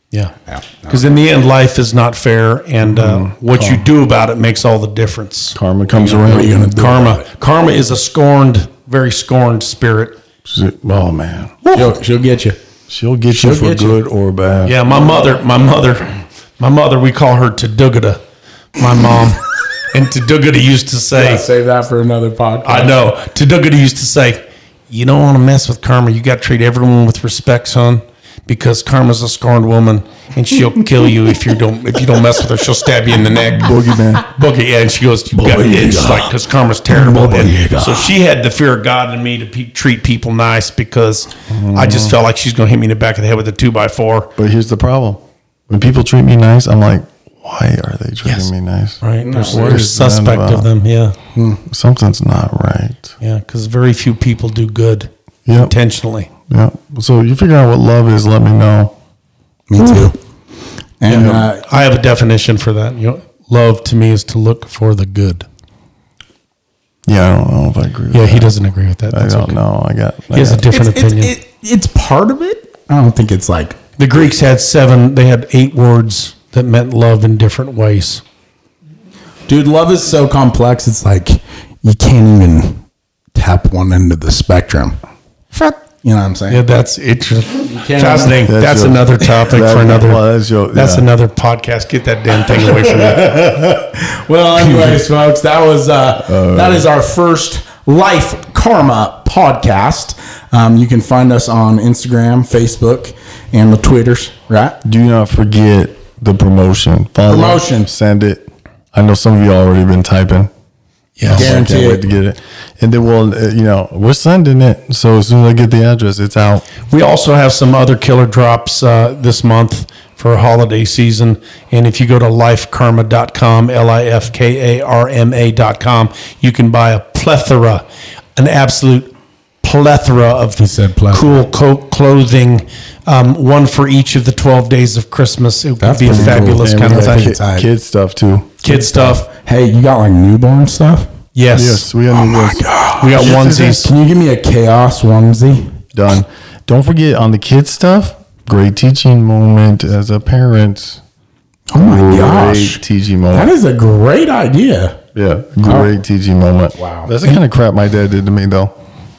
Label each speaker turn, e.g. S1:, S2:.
S1: yeah. Because in the end, life is not fair, and uh, what you do about it makes all the difference.
S2: Karma comes around.
S3: What are you gonna do
S1: Karma, karma is a scorned, very scorned spirit.
S2: Oh man,
S3: She'll, she'll get you.
S2: she'll get
S3: She'll
S2: you for
S3: get you.
S2: good or bad.
S1: Yeah, my mother, my mother, my mother, we call her Tadugada, my mom. And Tadugada used to say,
S3: Yeah, save that for another podcast.
S1: I know. Tadugada used to say, "You don't want to mess with Karma. You got to treat everyone with respect, son, because Karma's a scorned woman, and she'll kill you if you don't if you don't mess with her. She'll stab you in the neck."
S2: Boogeyman.
S1: Boogie, yeah, and she goes, "You got it." She's like, "Cause Karma's terrible." And so she had the fear of God in me to pe- treat people nice because I just felt like she's going to hit me in the back of the head with a two by four.
S2: But here's the problem: when people treat me nice, I'm like, why are they treating
S1: Yes.
S2: me nice?
S1: Right? There's,
S2: what
S1: there's
S2: is that
S1: suspect of them. Yeah,
S2: Something's not right.
S1: yeah. Because very few people do good
S2: Yep.
S1: intentionally.
S2: Yeah. So you figure out what love is. Let me know.
S3: Me too. And uh,
S1: I have a definition for that. You know, love to me is to look for the good.
S2: Yeah, I don't know if I agree. With
S1: Yeah,
S2: that.
S1: he doesn't agree with that.
S2: I don't
S1: okay.
S2: know. I got. I
S1: He has a different
S3: it's, it's,
S1: opinion.
S3: it, it's part of it. I don't think it's like
S1: the Greeks had seven. They had eight words that meant love in different ways.
S3: Dude, love is so complex. It's like you can't even tap one end of the spectrum. You know what I'm saying?
S1: Yeah, that's interesting. Fascinating. That's,
S2: That's your-
S1: another topic
S2: that-
S1: for another.
S2: well, that's your-
S1: that's
S2: yeah.
S1: another podcast. Get that damn thing away from me.
S3: Well, anyways, folks, that was uh, that is our first Life Karma podcast. Um, you can find us on Instagram, Facebook, and the Twitters. Right?
S2: Do not forget the promotion. Follow,
S3: Promotion.
S2: Send it. I know some of you already been typing.
S1: Yeah,
S2: I
S3: Guarantee
S2: can't wait to get it. And then we'll, uh, you know, we're sending it. So as soon as I get the address, it's out.
S1: We also have some other killer drops uh, this month for holiday season. And if you go to lifekarma.com, L I F K A R M A.com, you can buy a plethora, an absolute plethora of
S3: He said plethora.
S1: cool co- clothing, um, one for each of the 12 days of Christmas. It would
S3: That's
S1: be a
S3: pretty cool.
S1: fabulous kind of thing.
S3: It's
S2: kid, kid stuff too.
S1: Kid stuff.
S3: Hey, you got like newborn stuff?
S1: Yes.
S2: Yes, we got
S3: Oh
S2: new
S3: my god!
S1: We got onesies.
S3: Can you give me a chaos onesie?
S2: done. Don't forget on the kid stuff. Great teaching moment as a parent.
S3: Oh my
S2: Great
S3: gosh!
S2: teaching moment.
S3: is a great idea.
S2: Yeah, great teaching moment.
S3: Wow.
S2: that's the kind of crap my dad did to me though.